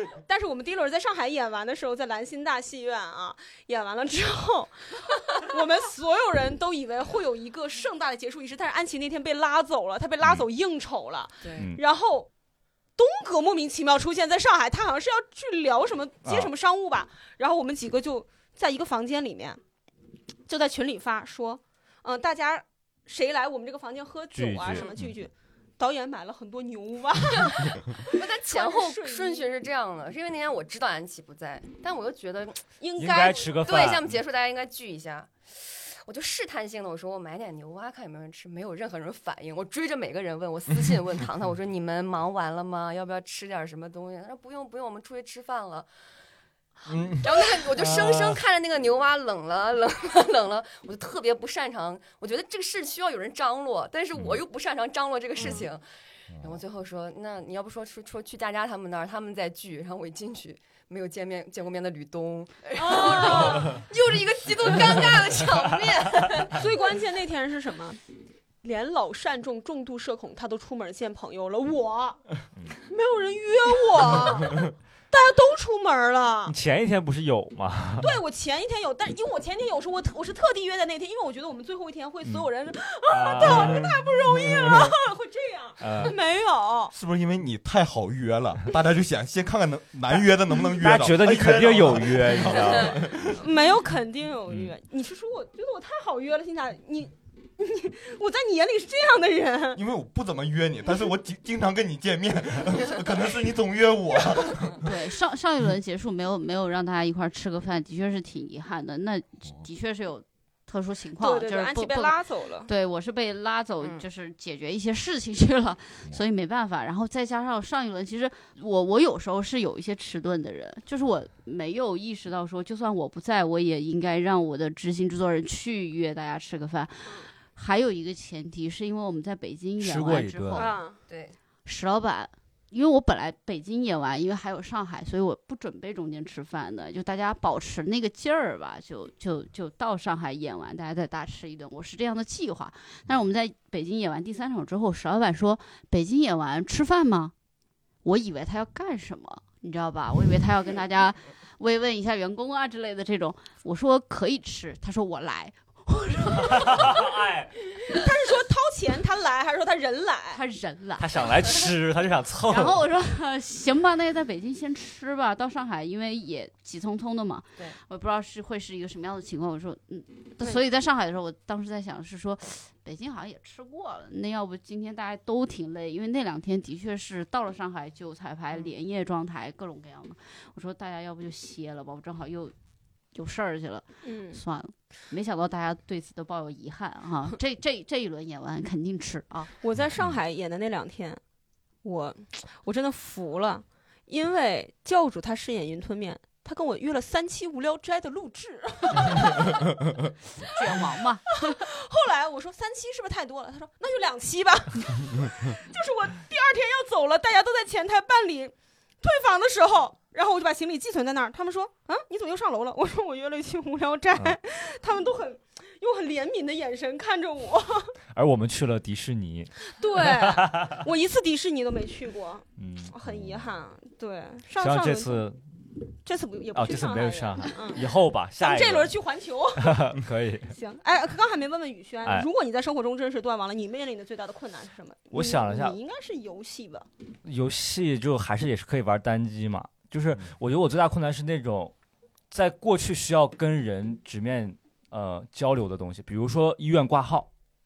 但是我们第一轮在上海演完的时候，在兰心大戏院啊，演完了之后， 我们所有人都以为会有一个盛大的结束仪式，但是安琪那天被拉走了，她被拉走应酬了，嗯对，然后。东哥莫名其妙出现在上海，他好像是要去聊什么接什么商务吧，啊然后我们几个就在一个房间里面，就在群里发说，嗯、大家谁来我们这个房间喝酒啊聚一聚什么聚一嗯聚。 导演买了很多牛 蛙，不，但前后顺顺序序是这样的，是因为那天我知道安琪不在，但我又觉得应应该该吃个对饭，项目结束大家应该聚一下。我就试探性的我说我买点牛蛙看有没有人吃，没有任何人反应。我追着每个人问，我私信问糖糖，我说你们忙完了吗？要不要吃点什么东西？他说不用不用，我们出去吃饭了。嗯，然后那个我就生啊生看着那个牛蛙冷了冷了冷了，我就特别不擅长。我觉得这个事需要有人张罗，但是我又不擅长张罗这个事情。然后最后说，那你要不说说说去佳佳他们那儿，他们在聚。然后我一进去，没有见面见过面的吕东，然后又是一个极度尴尬的场面。 最关键那天是什么？连老善重重度社恐，他都出门见朋友了。我嗯没有人约我，大家都出门了你。前一天不是有 吗？对我前一天有，但因为我前一天有时候我特我是特地约的那天，因为我觉得我们最后一天会所有人是啊，对，太不容易了，会这样。嗯 呃没 有，是不是因为你太好约了，大家就想先看看能难约的能不能约大着？家觉得你哎肯定有约 约，你知道吗？没有，肯定有约。你是说我觉得我太好约了？心想你你我在你眼里是这样的着了，人，因为我不怎么约你，但是我经经常跟你见面， 可能是你总约我。对，上上一轮结束没有没有让大家一块儿吃个饭，的确是挺遗憾的。那的确是有特殊情况，哦对对对，就是安不琪被不拉走了。对，我是被拉走，嗯就是解决一些事情去了，嗯 所以没办法。然后再加上上一轮，其实我我有时候是有一些迟钝的人，就是我没有意识到说，就算我不在，我也应该让我的执行制作人去约大家吃个饭。还有一个前提是因为我们在北京吃演过完一之顿后，啊，对，石老板，因为我本来北京演完，因为还有上海，所以我不准备中间吃饭的，就大家保持那个劲儿吧，就就就到上海演完，大家再大吃一顿，我是这样的计划。但是我们在北京演完第三场之后，石老板说北京演完吃饭吗？我以为他要干什么，你知道吧？我以为他要跟大家慰问一下员工啊之类的这种。我说可以吃，他说我来，哎，他是说掏钱他来，还是说他人来？他人来。他想来吃，他就想凑。然后我说、 呃行吧，那就在北京先吃吧。到上海，因为也急匆匆的嘛，对，我也不知道是会是一个什么样的情况。我说，嗯，对所以在上海的时候，我当时在想是说， 北京好像也吃过了，那要不今天大家都挺累，因为那两天的确是到了上海就彩排、嗯连夜装台，各种各样的。我说大家要不就歇了吧，我正好又有事儿去了，嗯，算了。没想到大家对此都抱有遗憾啊！这这这一轮演完肯定吃啊，我在上海演的那两天，我我真的服了，因为教主他饰演云吞面，他跟我约了三期《无聊斋》的录制。卷王嘛，后来我说三期是不是太多了？他说那就两期吧。就是我第二天要走了，大家都在前台办理退房的时候，然后我就把行李寄存在那儿。他们说啊，你怎么又上楼了？我 说我约了一期《无聊斋》啊 他们都很用很怜悯的眼神看着我。而我们去了迪士尼，对 我一次迪士尼都没去过，嗯，很遗憾。对，上希上望这轮次这次不也不哦，去这次上海没有了上海，嗯。以后吧，咱下们一这轮去环球， 可以。行。哎，刚还没问问宇轩，哎如果你在生活中真是断网了，你面临的最大的困难是什么？我你想了一下你应该是游戏吧？游戏就还是也是可以玩单机嘛。就是我觉得我最大困难是那种，在过去需要跟人直面呃交流的东西，比如说医院挂号，